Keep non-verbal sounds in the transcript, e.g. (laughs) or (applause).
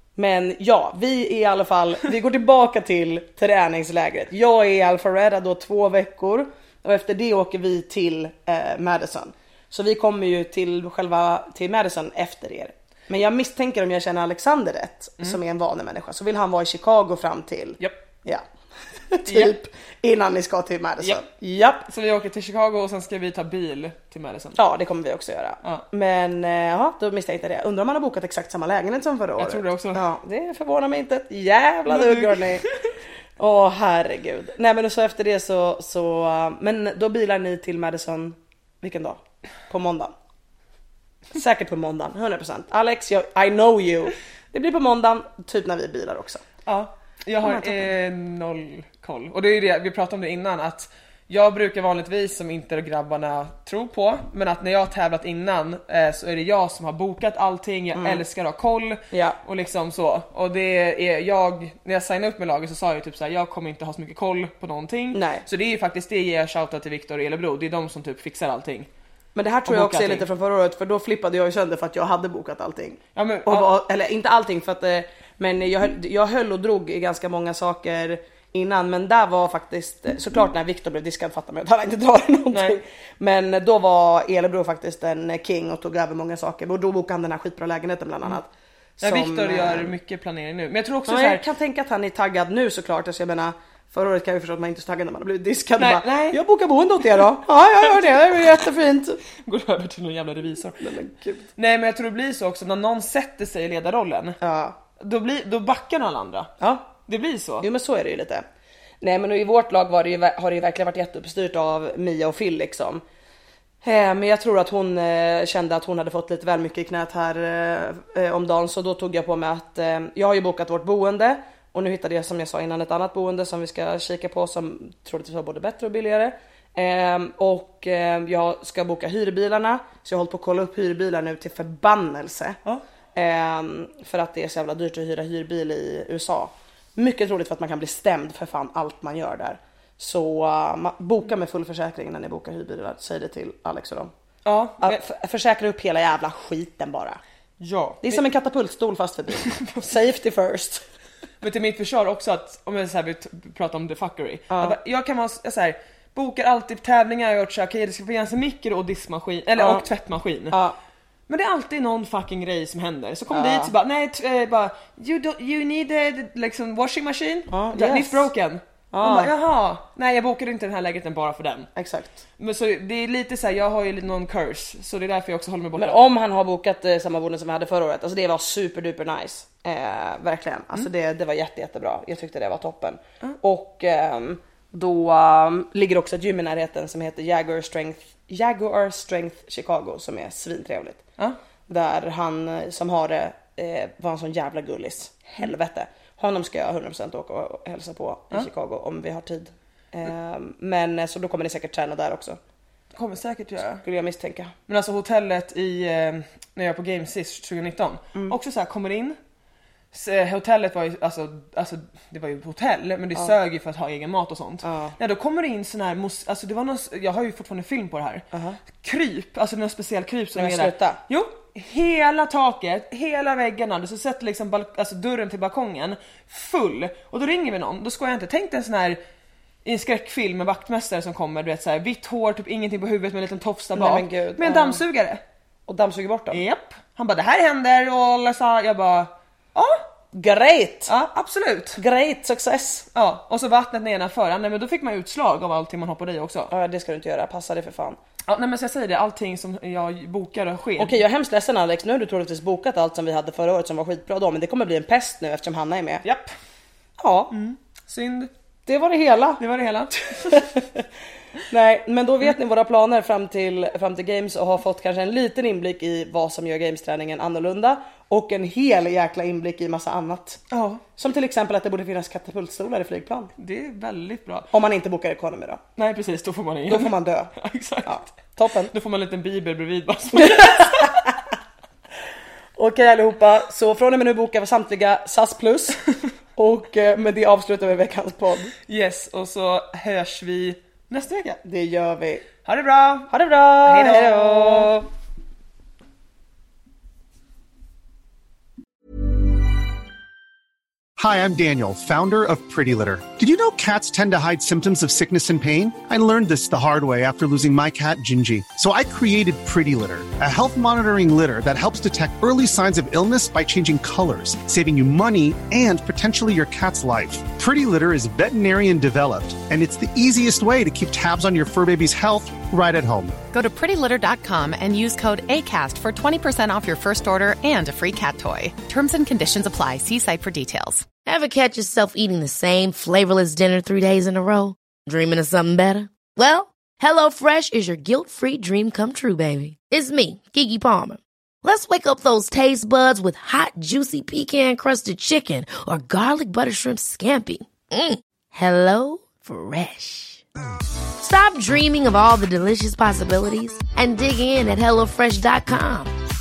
Men ja, vi är i alla fall, vi går tillbaka till träningslägret. Jag är i Alpharetta då två veckor och efter det åker vi till eh, Madison. Så vi kommer ju till själva, till Madison efter er. Men jag misstänker om jag känner Alexander rätt, som är en vanemänniska, så vill han vara i Chicago fram till, Mm. Japp. ja, (laughs) typ innan ni ska till Madison. Japp. Japp. Så vi åker till Chicago och sen ska vi ta bil till Madison. Ja, det kommer vi också göra. Ja. Men eh, ja, då misstänkte jag det. Undrar om man har bokat exakt samma lägenhet som förra året. tror det också. Ja, det förvånar mig inte ett jävla dugg hörni. (laughs) Åh herregud. Nej men så efter det så, så, men då bilar ni till Madison, vilken dag? På måndagen? Säkert på måndagen, 100%. Alex, jag, I know you. Det blir på måndagen, typ när vi bilar också. Ja, jag Ja, har eh, noll koll. Och det är ju det, vi pratade om det innan att jag brukar vanligtvis, som inte grabbarna tror på, men att när jag har tävlat innan eh, så är det jag som har bokat allting, jag älskar att ha koll Mm. Ja. och liksom så. Och det är jag, när jag signade upp med laget så sa jag typ såhär, jag kommer inte ha så mycket koll på någonting. Nej. Så det är ju faktiskt det ger jag shoutout till Viktor och Elebro, det är de som typ fixar allting. Men det här tror jag också är allting. lite från förra året för då flippade jag ju sönder för att jag hade bokat allting. Ja, men, var, eller inte allting för att eh, men jag höll, jag höll och drog i ganska många saker innan men där var faktiskt såklart när Viktor blev diskad fattar man att han inte drar (laughs) någonting. Nej. Men då var Elebro faktiskt en king och tog över många saker och då bokade han den här skitbra lägenheten bland annat. Ja, Som, Viktor gör mycket planering nu. Men jag tror också Ja, så här, jag kan tänka att han är taggad nu såklart. Alltså jag menar Förra året kan jag förstå att man inte är så taggad när man har blivit diskad. Nej, bara, nej. Jag bokar boende åt er då. (laughs) Ja jag gör det, det är jättefint. (laughs) går över till någon jävla revisor. Nej, men gud. Nej men jag tror det blir så också när någon sätter sig i ledarrollen. Ja. Då, blir, då backar alla andra. ja, Det blir så. Jo men så är det ju lite. Nej men i vårt lag var det ju, har det ju verkligen varit jätteuppstyrt av Mia och Phil liksom. Eh, Men jag tror att hon eh, kände att hon hade fått lite väl mycket i knät här eh, om dagen så då tog jag på mig att jag har ju bokat vårt boende och nu hittade jag som jag sa innan ett annat boende som vi ska kika på som troligtvis var både bättre och billigare. Ehm, och jag ska boka hyrbilarna så jag har hållit på att kolla upp hyrbilar nu till förbannelse. Ja. Ehm, för att det är så jävla dyrt att hyra hyrbil i USA. Mycket troligt för att man kan bli stämd för fan allt man gör där. Så uh, boka med full försäkring när ni bokar hyrbilar. Säg det till Alex och dem. Ja, Ja, men- f- försäkra upp hela jävla skiten bara. ja. Det är som en katapultstol fast för bil. (laughs) Safety first. Men till mitt försvar också att, om jag så här vill prata om the fuckery. Jag, bara, jag kan vara s- så här, bokar alltid tävlingar, jag har gjort så här, okej det ska finnas en mikro och diskmaskin, eller Ja. och tvättmaskin. Ja. Men det är alltid någon fucking grej som händer. Så kom dit så bara, nej, eh, bara, you, do, you need a liksom, washing machine? Ja, yes. It's broken. Man bara, jaha, nej jag bokade inte den här lägenheten bara för den. Exakt. Men så det är lite så här, jag har ju lite någon curse, så det är därför jag också håller mig borta. Men om han har bokat eh, samma boende som vi hade förra året, alltså det var superduper nice. Eh, verkligen. Alltså det, det var jätte, jättebra. Jag tyckte det var toppen. Och ehm, då ehm, ligger också ett gym i närheten som heter Jaguar Strength, Jaguar Strength Chicago som är svintrevligt. Ja. Där han eh, som har det eh, var en sån jävla gullis. Helvete. Honom ska jag 100% åka och hälsa på i Chicago om vi har tid. Ehm, men eh, så då kommer ni säkert träna där också. kommer säkert göra. Skulle jag misstänka. Men alltså hotellet i, eh, när jag var på Game sist 2019, Mm. också så här kommer in. Eh, hotellet var ju, alltså, alltså det var ju hotell men det sög ju för att ha egen mat och sånt. Ja. Nej, då kommer det in sån här, alltså det var någon, jag har ju fortfarande film på det här. Kryp, alltså någon speciell kryp som Nej, är där. Jo, hela taket, hela väggarna, du sätter liksom alltså dörren till balkongen full. Och då ringer vi någon, då ska jag inte, tänk dig en sån här i en skräckfilm med vaktmästare som kommer, du vet såhär vitt hår, typ ingenting på huvudet med en liten tofs där Nej, bak. men gud, med en ja. dammsugare. Och dammsuger bort dem. Japp. Han bara det här händer och alla sa, jag bara ja, Great! ja absolut. Great success! Ja, och så vattnet nedanför, nej men då fick man utslag av allting man hoppade i också. Ja det ska du inte göra, passa dig för fan. Ja, nej men så jag säger det, allting som jag bokar och sker. Okej jag är hemskt ledsen Alex, nu har du troligtvis bokat allt som vi hade förra året som var skitbra då men det kommer bli en pest nu eftersom Hanna är med. Japp, Ja, synd. det var det hela. Det var det hela. (laughs) Nej men då vet ni våra planer fram till, fram till games och har fått kanske en liten inblick i vad som gör games-träningen annorlunda och en hel jäkla inblick i massa annat. Ja, Som till exempel att det borde finnas katapultstolar i flygplan. det är väldigt bra. Om man inte bokar economy då. Nej precis, då får man igen. Då får man dö. (laughs) Ja, exakt. Ja, toppen. Då får man en liten bibel bredvid bara. (laughs) (laughs) Okej allihopa, så från och med nu bokar vi samtliga SAS plus. Och eh, med det avslutar vi veckans podd. yes, och så hörs vi nästa vecka. Det gör vi. Ha det bra! Ha det bra! Hej då! Hi, I'm Daniel, founder of Pretty Litter. Did you know cats tend to hide symptoms of sickness and pain? I learned this the hard way after losing my cat, Gingy. So I created Pretty Litter, a health monitoring litter that helps detect early signs of illness by changing colors, saving you money and potentially your cat's life. Pretty Litter is veterinarian developed, and it's the easiest way to keep tabs on your fur baby's health right at home. Go to prettylitter.com and use code ACAST for 20% off your first order and a free cat toy. Terms and conditions apply. See site for details. Ever catch yourself eating the same flavorless dinner three days in a row? Dreaming of something better? Well, HelloFresh is your guilt-free dream come true, baby. It's me, Kiki Palmer. Let's wake up those taste buds with hot, juicy pecan-crusted chicken or garlic butter shrimp scampi. Mm. Hello Fresh. Stop dreaming of all the delicious possibilities and dig in at HelloFresh.com.